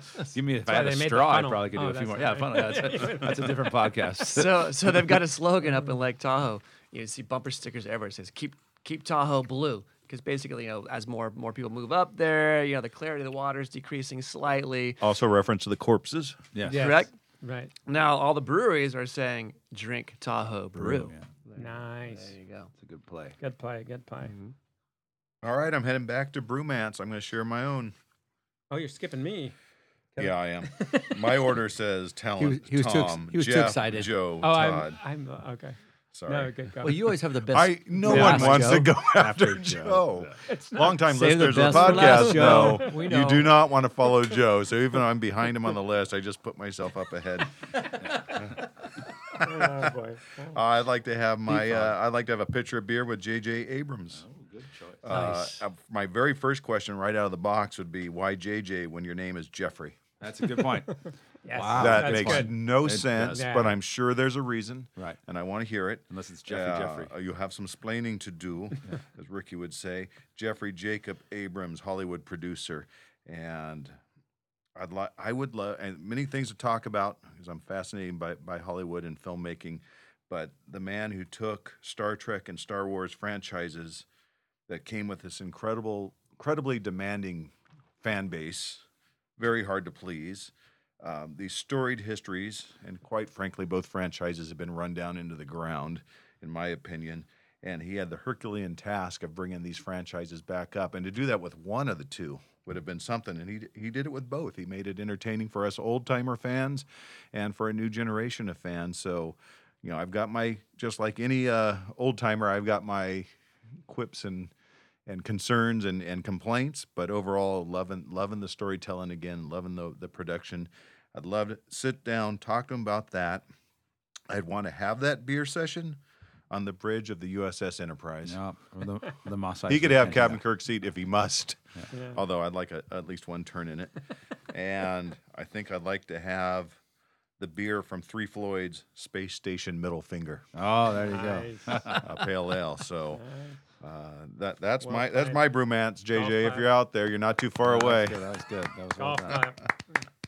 me if I why had they a made the straw, I funnel. probably could do Oh, a few more. that's the Yeah, thing. funnel. That's a, that's a different podcast. So, so they've got a slogan up in Lake Tahoe. You see bumper stickers everywhere. It says "Keep Keep Tahoe Blue," because basically, you know, as more more people move up there, you know, the clarity of the water is decreasing slightly. Also, reference to the corpses. yes. Yes. Correct. Right. Now, all the breweries are saying "Drink Tahoe Brew." Yeah. Nice. Mm-hmm. There you go. It's a good play. Good play. Good play. All right, I'm heading back to Brewmance. I'm going to share my own. Oh, you're skipping me. Yeah, I am. my order says talent. He was- he was too ex- Tom, he was too Jeff, excited. Joe, Oh, Todd. I'm. I'm uh, okay. Sorry. No, good. Go. Well, you always have the best. I no Yeah. one Last wants to Joe. go after Joe. Long time Save the listeners of the best for podcast last, Joe. know, We you do know. not want to follow Joe. So even though I'm behind him on the list, I just put myself up ahead. oh boy. Uh, I'd like to have my uh, I'd like to have a pitcher of beer with JJ Abrams. Oh, Good choice. Uh, uh, my very first question right out of the box would be why JJ when your name is Jeffrey? That's a good point. Yes. Wow. that that's makes good. no It sense, does. but I'm sure there's a reason. Right. And I want to hear it. Unless it's Jeffrey Jeffrey. uh, You have some splaining to do, as Ricky would say. Jeffrey Jacob Abrams, Hollywood producer. And I'd li- I would love, and many things to talk about because I'm fascinated by, by Hollywood and filmmaking. But the man who took Star Trek and Star Wars franchises that came with this incredible, incredibly demanding fan base, very hard to please. Um, these storied histories, and quite frankly, both franchises have been run down into the ground, in my opinion. And he had the Herculean task of bringing these franchises back up, and to do that with one of the two would have been something. And he d- he did it with both. He made it entertaining for us old timer fans, and for a new generation of fans. So, you know, I've got my just like any uh, old timer, I've got my quips and and concerns and, and complaints, but overall loving loving the storytelling again, loving the the production. I'd love to sit down, talk to him about that. I'd want to have that beer session on the bridge of the USS Enterprise. Yeah, or the, the Moss He could Isley have Canyon. Captain Kirk's seat if he must. Yeah. Although I'd like a, at least one turn in it. and I think I'd like to have the beer from Three Floyds Space Station Middle Finger, Oh, there you go. Nice. a uh, pale ale. So uh, that that's Well my that's played. my brewmance, JJ. If played. you're out there, you're not too far That away. was good. That was good. That was well Golf done. clap.